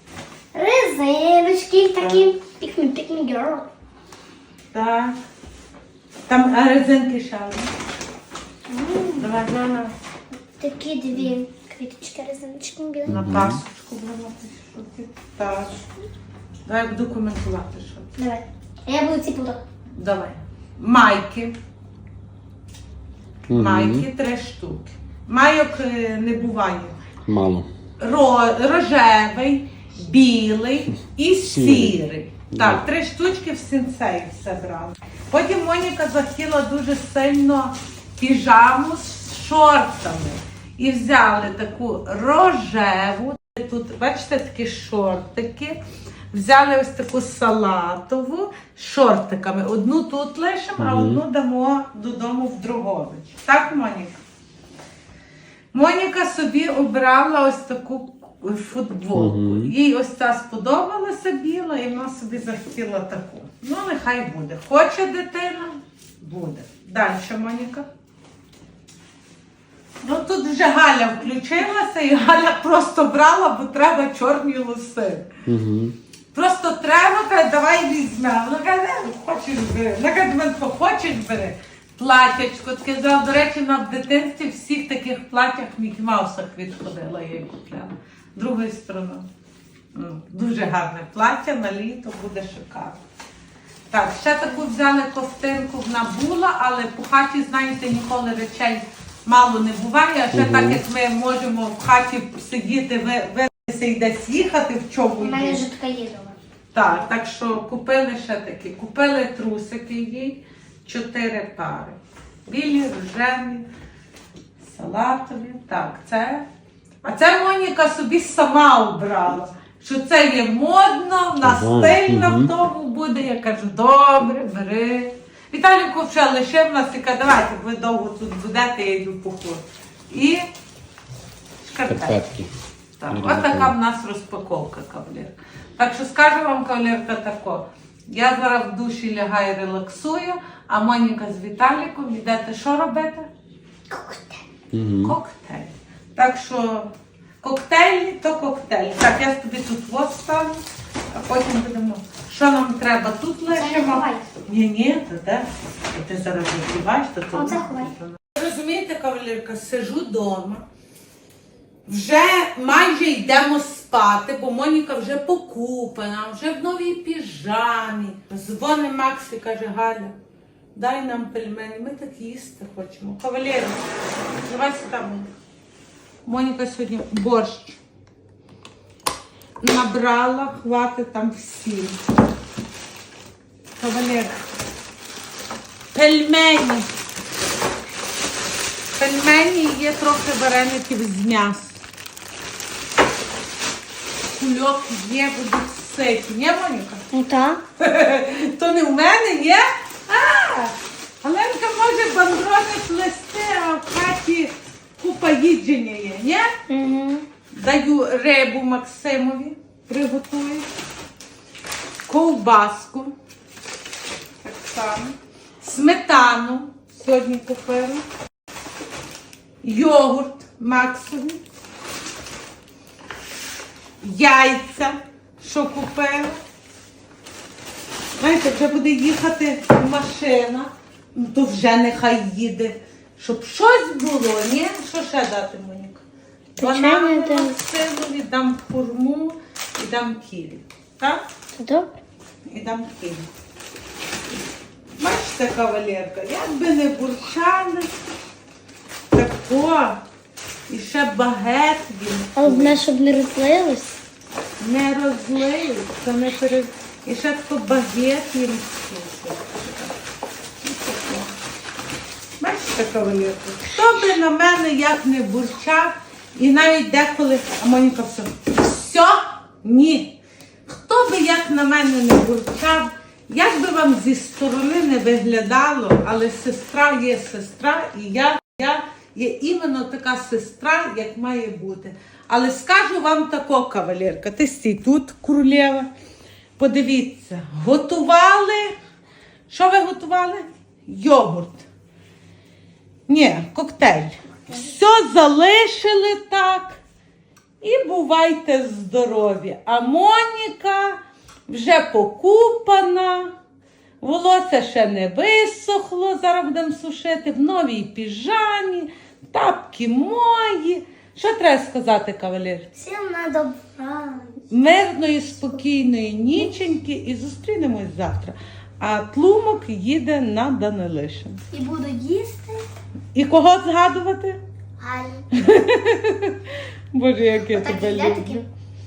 Резиночки такі. Пікмі, пікмі girl. Так. Там а, резинки ще. одні. Давай, на, на. Такі дві квіточки резиночки білі. На пасочку будемо що ти. Так. Давай буду коментувати, що. Давай. А я буду ці буду. Давай. Майки. Мгм. Майки три штуки. Майок е, не буває. Мало. Ро, рожевий, білий і сірий. Так, три штучки в сенсей все брали. Потім Моніка захотіла дуже сильно піжаму з шортами. І взяли таку рожеву. Тут, бачите, такі шортики. Взяли ось таку салатову з шортиками. Одну тут лишимо, а одну дамо додому в Другович. Так, Моніка? Моніка собі обрала ось таку футболку. Мгм. Їй ось ця сподобалася біла, і вона собі захотіла таку. Ну, нехай буде. Хоче дитина? Буде. Далі, Моніка. Ну тут вже Галя включилася, і Галя просто брала, бо треба чорні лоси. Угу. Просто треба, каже, давай візьмемо. Вона каже, «Не, хочеш бери. Вона каже, «Дмитро, хочеш бери. Платячко, таке взяла, до речі, вона в дитинстві всіх таких платях Мікі Маусах відходила, я їй купляла. Другою стороною. М, Дуже гарне плаття на літо буде шикарно. Так, ще таку взяли ковтинку, вона була, але по хаті, знаєте, ніколи речей мало не буває. А ще Мгм. так як ми можемо в хаті сидіти, ви, ви і десь їхати, в чому У мене вже така є дома. Так, так що купили ще такі. Купили трусики їй, чотири пари. Білі, рожеві, салатові. Так, це. А це Моніка собі сама обрала. Що це є модно, в нас Ага, стильно мгм. в тому буде. Я кажу, добре, бери. Віталій вже лишив нас і каже, давайте, ви довго тут будете, я йду по ходу. І шкарпетки. Карпетки. Так, Ірина от така в нас розпаковка кавалерка. Так що скажу вам, кавалерка, тако. Я зараз в душі лягаю, релаксую, а Моніка з Віталіком йдете що робити? Коктейль. Коктейль. Так що коктейлі то коктейль. Так, я тобі тут вот ставлю, а потім будемо. Що нам треба тут Це лишимо? Ні, ні, то де? Ти зараз відкриваєш, то то. Оце ховай. Розумієте, кавалерка, сижу вдома. Вже майже йдемо спати, бо Моніка вже покупана, вже в новій піжамі. Дзвонить Макс і каже, Галя, дай нам пельмені, ми так їсти хочемо. Кавалерка, давай сюди. Моніка. Сьогодні борщ. Набрала, хватить там всім. Кавалерка. Пельмені. Пельмені є трохи вареників з м'яса. Кульок є, будуть ситі. Ні, Моніка? Ну так. То не в мене, ні? А, Аленка може бандрони плести, а в хаті купа їдження є, ні? Угу. Даю рибу Максимові, приготую. Ковбаску. Так само. Сметану сьогодні купила. Йогурт Максові. Яйця, що купила. Знаєте, вже буде їхати машина, ну то вже нехай їде. Щоб щось було, ні? Що ще дати, Моніка? Печення Банани дам. Хурму і дам ківі. Так? Добре? І дам ківі. Бачите, кавалерка, як би не бурчали, так о, і ще багет він. Але в нас щоб не розлилось. Не розлию, це не перед... І ще тако багет їм слухає. Бачите, кавалерку, хто би на мене як не бурчав, і навіть деколи, а Моніка все, все? Ні. Хто би як на мене не бурчав, як би вам зі сторони не виглядало, але сестра є сестра, і я, я є іменно така сестра, як має бути. Але скажу вам тако, кавалерка, ти стій тут, королева. Подивіться, готували. Що ви готували? Йогурт. Ні, коктейль. Все залишили так. І бувайте здорові. А Моніка вже покупана, волосся ще не висохло, зараз будемо сушити в новій піжамі, тапки мої. Що треба сказати, кавалер? Всім на добра. Мирної, спокійної ніченьки і зустрінемось завтра. А тлумок їде на Данилишин. І буду їсти. І кого згадувати? Галю. Боже, як я Отак тебе я люблю.